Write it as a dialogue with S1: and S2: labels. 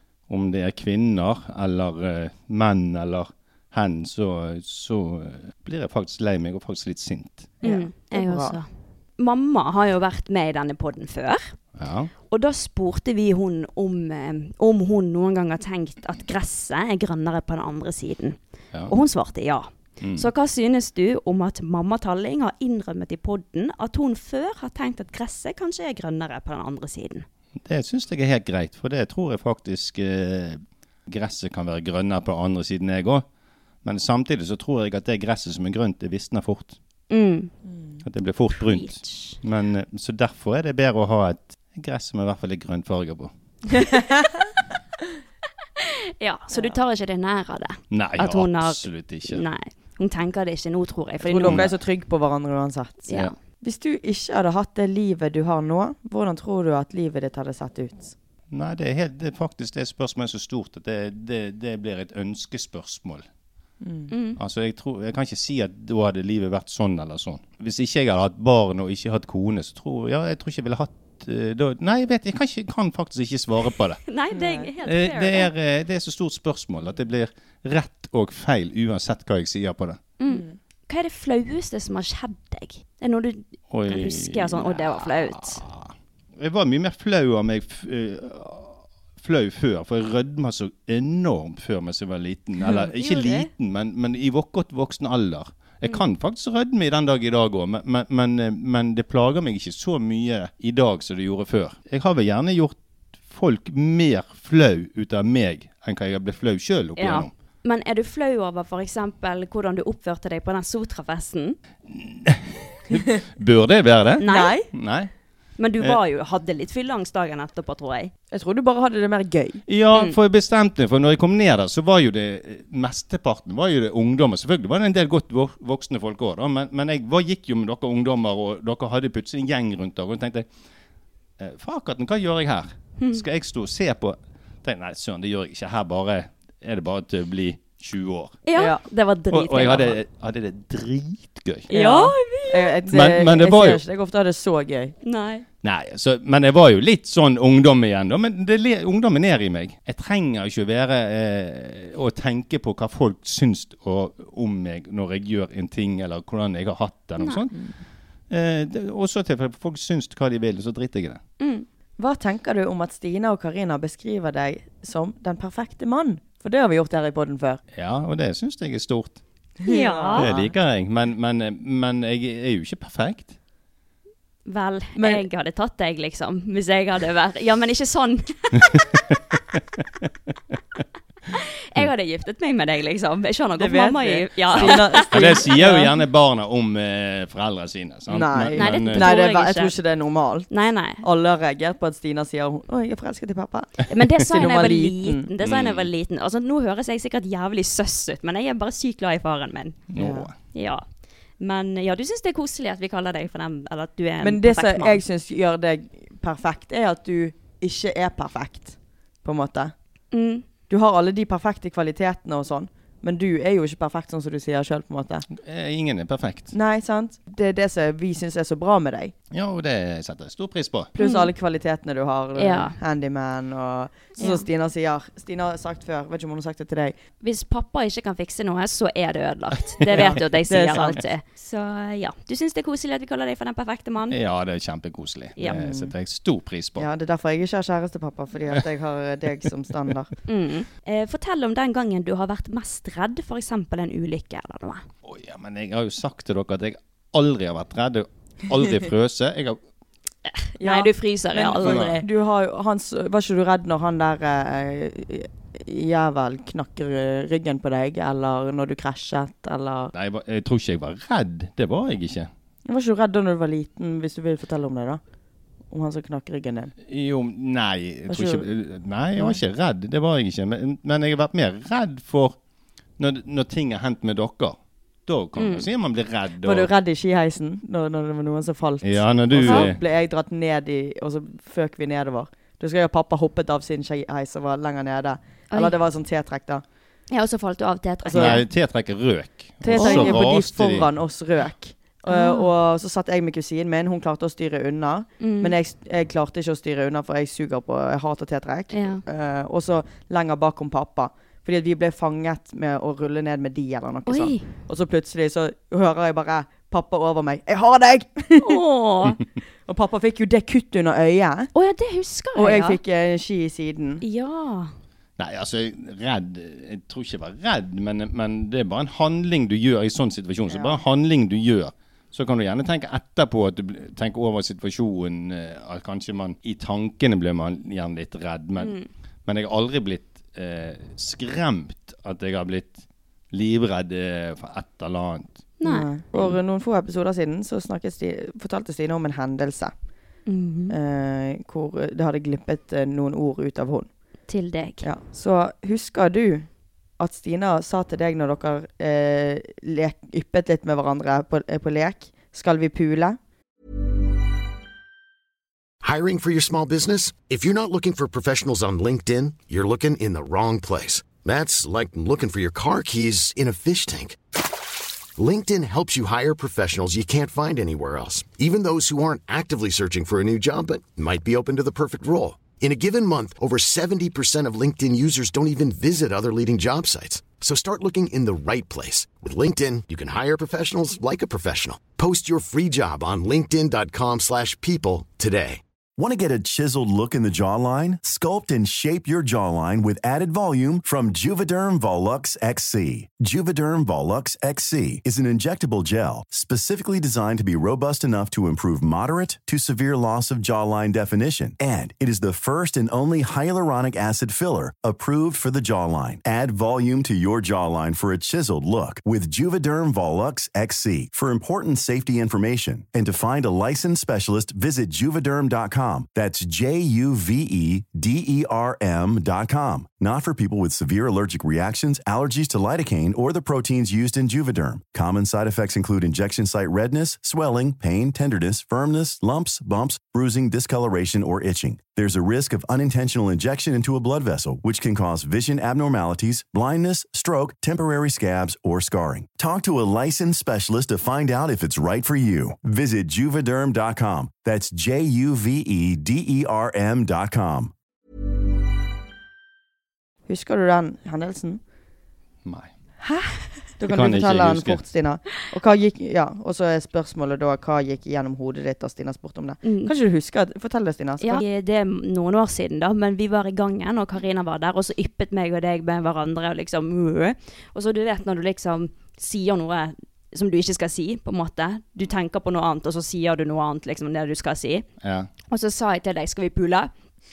S1: om det er kvinner eller eh, menn eller hen, så, så eh, blir jeg faktisk lei meg og faktisk litt sint.
S2: Mm,
S3: er
S2: jeg
S3: bra.
S2: også. Mamma har jo vært med i denne podden før.
S1: Ja.
S2: Og da spurte vi hun om, eh, om hun noen gang har tenkt at gresset er grønnere på den andre siden.
S1: Ja.
S2: Og hun svarte ja. Så hva synes du om at mamma Talling har innrømmet i podden at hun før har tenkt at gresset kanskje er grønnere på den andre siden?
S1: Det syns jeg er helt greit, for det tror jeg faktisk eh, gresset kan være grønnere på andre siden jeg òg. Men samtidig så tror jeg at det gresset som er grønt, det visner fort.
S2: Mm.
S1: At det blir fort brunt.
S2: Preach.
S1: Men, eh, så derfor er det bedre å ha et gress som i hvert fall er grønnfarga på.
S2: Ja, så du tar ikke det nær av det?
S1: Nei,
S2: At hun har-
S1: absolutt ikke.
S2: Nei. Hun tenker det ikke nå, tror jeg. fordi
S3: Tror
S2: nå-
S3: dere er så trygge på hverandre uansett.
S2: ja.
S3: Hvis du ikke hadde hatt det livet du har nå, hvordan tror du at livet ditt hadde sett ut?
S1: Nei, det er, helt, det er faktisk det spørsmålet er så stort at det, det, det blir et ønskespørsmål.
S2: Mm.
S1: Altså, jeg, tror, jeg kan ikke si at da hadde livet vært sånn eller sånn. Hvis ikke jeg hadde hatt barn og ikke hatt kone, så tror ja, jeg tror ikke jeg ville hatt eh, da, Nei, jeg vet, jeg kan, ikke, kan faktisk ikke svare på det.
S2: Nei, det er helt
S1: Eh,
S2: fair.
S1: Det er, eh, det er så stort spørsmål at det blir rett og feil uansett hva jeg sier på det.
S2: Hva er det flaueste som har skjedd deg? Er det noe du
S1: Oi.
S2: kan huske og sånn 'Å, det var flaut'?
S1: Jeg var mye mer flau av meg f- eh, flau før, for jeg rødma så enormt før mens jeg var liten. Eller ikke
S4: Gjorde det?
S1: liten, men, men i vok- godt voksen alder. Jeg kan faktisk rødme i den dag i dag òg, men, men, men, eh, men det plager meg ikke så mye i dag som det gjorde før. Jeg har vel gjerne gjort folk mer flau ut av meg enn hva jeg ble flau sjøl opp
S2: Ja.
S1: igjennom.
S2: Men er du flau over f.eks. hvordan du oppførte deg på den Sotra-festen?
S1: Bør det være det?
S2: Nei.
S1: Nei?
S2: Men
S1: Eh.
S2: du var jo, hadde litt fylleangst dagen etterpå, tror jeg.
S3: Jeg tror du bare hadde det mer gøy.
S1: Ja, for jeg bestemte meg, for når jeg kom ned der, så var jo det eh, mesteparten var jo det ungdommer. Selvfølgelig var det en del godt vok- voksne folk òg, men, men jeg var, gikk jo med dere ungdommer, og dere hadde plutselig en gjeng rundt dere. Og tenkte eh, Fakaten, hva gjør jeg her? Skal jeg stå og se på? Tenkte, Nei, søren, det gjør jeg ikke. Her bare er det bare til å bli 20 år.
S2: Ja,
S3: Ja.
S2: Det var
S1: Og,
S2: dritgøy.
S1: og jeg hadde, hadde det dritgøy.
S2: Ja,
S3: Jeg, jeg,
S1: Men- men det
S3: jeg
S1: var
S3: ser
S1: jo-
S3: ikke deg ofte ha det så gøy.
S2: Nei.
S1: Nei, så, men jeg var jo litt sånn ungdom igjen, da. Men det le, ungdommen er i meg. Jeg trenger ikke å være eh, å tenke på hva folk syns og, om meg når jeg gjør en ting, eller hvordan jeg har hatt det, eller noe sånt. Eh, det, også til for folk syns hva de vil, så driter jeg i det.
S3: Hva tenker du om at Stina og Karina beskriver deg som den perfekte mann? For det har vi gjort her i podden før.
S1: Ja, og det syns jeg er stort.
S2: Ja.
S1: Det liker jeg. Men, men, men jeg er jo ikke perfekt.
S2: Vel,
S3: Men-
S2: jeg hadde tatt deg, liksom. Hvis jeg hadde vært Ja, men ikke sånn. jeg hadde giftet meg med deg, liksom. Jeg skjønner
S3: Det
S2: hvorfor
S3: vet
S2: mamma
S3: vi.
S2: gif- ja.
S3: Stina,
S1: Ja, det sier jo gjerne barna om eh, foreldrene sine. Sant?
S2: Nei, det
S3: Nei.
S1: eh,
S3: Nei, det,
S2: Tror jeg
S3: er ve- jeg
S2: ikke.
S3: tror ikke det er normalt.
S2: Nei, nei.
S3: Alle har reagert på at Stina sier hun, 'Å, jeg er forelsket i pappa'.
S2: Men det sa jeg
S3: Siden
S2: da
S3: hun
S2: jeg
S3: var
S2: var
S3: liten. Mm.
S2: liten. Det sa jeg da jeg var liten. Altså, nå høres jeg sikkert jævlig søss ut, men jeg er bare sykt glad i faren min.
S1: nå.
S2: Ja. Men ja, du syns det er koselig at vi kaller deg for den, eller at du er en
S3: Men det som
S2: perfekt mann.
S3: jeg syns gjør deg perfekt, er at du ikke er perfekt, på en måte.
S2: Mm.
S3: Du har alle de perfekte kvalitetene og sånn, men du er jo ikke perfekt sånn som du sier sjøl, på en måte.
S1: Eh, Ingen er perfekt.
S3: Nei, sant? Det er det som vi syns er så bra med deg.
S1: Ja, og det setter jeg stor pris på.
S3: Pluss alle kvalitetene du har.
S2: Mm.
S3: eh,
S2: Ja.
S3: Handyman og sånn som
S2: Ja.
S3: Stina sier. Stina har sagt før, vet ikke om hun har sagt det til deg.
S2: Hvis pappa ikke kan fikse noe, så er det ødelagt. Det vet du at jeg
S3: det er
S2: sier
S3: sant.
S2: alltid. Så ja. Du syns det er koselig at vi kaller deg for den perfekte mann?
S1: Ja, det er kjempekoselig.
S2: Ja.
S1: Det setter jeg stor pris på.
S3: Ja, Det er derfor jeg ikke har kjærestepappa, fordi at jeg har eh, deg som standard.
S2: Mm. Eh, fortell om den gangen du har vært mest redd, f.eks. en ulykke eller noe.
S1: Å, ja, men jeg har jo sagt til dere at jeg aldri har vært redd. og Aldri frøse. Jeg har,
S3: Ja.
S2: Nei, du fryser
S3: Men
S2: ja, aldri.
S3: Du har, jo- han, s- var ikke du redd når han der eh, jævel knakker eh, ryggen på deg, eller når du krasjet, eller
S1: nei, jeg, var, jeg tror ikke jeg var redd. Det var jeg ikke.
S3: Var ikke du redd da når du var liten, hvis du vil fortelle om det, da? Om han som knakk ryggen din.
S1: Jo, nei jeg,
S3: Var
S1: tror
S3: ikke
S1: ikke, nei, jeg var ikke redd. Det var jeg ikke. Men, men jeg har vært mer redd for når, når ting har hendt med dere. Da kan man si at man blir redd.
S3: Mm.
S1: og-
S3: Var du redd i skiheisen når, når det var noen som falt?
S1: Ja, når du
S3: Og så
S1: eh,
S3: ble jeg dratt ned i Og så føk vi nedover. Da husker jeg at pappa hoppet av sin skiheis og var lenger nede. Eller det var sånn T-trekk, da.
S2: Ja, og så falt du av til et
S3: så-
S1: Nei, T-trekket røk. og så
S3: T-trekkene på de
S1: raste
S3: foran oss røk. Og,
S2: Ah.
S3: og så satt jeg med kusinen min, hun klarte å styre unna.
S2: Mm.
S3: Men jeg, jeg klarte ikke å styre unna, for jeg suger på Jeg hater T-trekk.
S2: Ja.
S3: Eh, og så lenger bakom pappa. Fordi at vi ble fanget med å rulle ned med de eller noe
S2: Oi.
S3: sånt. Og så plutselig så hører jeg bare pappa over meg 'Jeg har deg!'
S2: Åh.
S3: Og pappa fikk jo det kuttet under øyet.
S2: Å ja, det husker jeg.
S3: Og jeg
S2: ja.
S3: fikk eh, ski i siden.
S2: Ja.
S1: Nei, altså, redd Jeg tror ikke jeg var redd, men, men det er bare en handling du gjør i sånn situasjon. Så bare en handling du gjør. Så kan du gjerne tenke etterpå, at du bl- tenker over situasjonen. eh, At kanskje man i tankene blir man gjerne litt redd. Men,
S2: Mm.
S1: men jeg har aldri blitt eh, skremt at jeg har blitt livredd eh, for et eller annet.
S2: Nei.
S3: Nei. For Mm. noen få episoder siden så snakket Sti, fortalte Stine om en hendelse
S2: Mm.
S3: eh, hvor det hadde glippet eh, noen ord ut av hun.
S2: Til deg.
S3: Ja. Så husker du at Stina sa til deg når dere eh, lek, yppet litt med hverandre på, eh, på lek 'Skal vi pule?'
S5: Hiring for your small business? If you're not looking for professionals on LinkedIn, you're looking in the wrong place. That's like looking for your car keys in a fish tank. LinkedIn helps you hire professionals you can't find anywhere else, even those who aren't actively searching for a new job but might be open to the perfect role. In a given month, over 70% of LinkedIn users don't even visit other leading job sites. So start looking in the right place. With LinkedIn, you can hire professionals like a professional. Post your free job on linkedin.com/people slash people today.
S6: Want to get a chiseled look in the jawline? Sculpt and shape your jawline with added volume from Juvederm Volux XC. Juvederm Volux XC is an injectable gel specifically designed to be robust enough to improve moderate to severe loss of jawline definition. And it is the first and only hyaluronic acid filler approved for the jawline. Add volume to your jawline for a chiseled look with Juvederm Volux XC for important safety information. And to find a licensed specialist, visit juvederm.com. That's J U V E D E R M.com. Not for people with severe allergic reactions, allergies to lidocaine, or the proteins used in Juvederm. Common side effects include injection site redness, swelling, pain, tenderness, firmness, lumps, bumps, bruising, discoloration, or itching. There's a risk of unintentional injection into a blood vessel, which can cause vision abnormalities, blindness, stroke, temporary scabs, or scarring. Talk to a licensed specialist to find out if it's right for you. Visit juvederm.com. That's J U V E D E R M.com.
S3: Husker du den hendelsen?
S1: Nei.
S3: Da
S1: Jeg
S3: kan,
S1: kan
S3: du
S1: ikke
S3: fortelle den
S1: huske.
S3: fort, Stina. Og, hva gikk, ja, og så er spørsmålet da hva gikk gjennom hodet ditt da Stina spurte om det.
S2: Mm.
S3: Kan ikke du huske? at- Fortell det, Stina. så
S2: Ja,
S3: kan-
S2: det er noen år siden, da, men vi var i gangen, og Karina var der, og så yppet meg og deg med hverandre, og liksom «Mø». Og så du vet når du liksom sier noe som du ikke skal si, på en måte. Du tenker på noe annet, og så sier du noe annet, liksom, enn det du skal si.
S1: Ja.
S2: Og så sa jeg til deg 'skal vi pule'?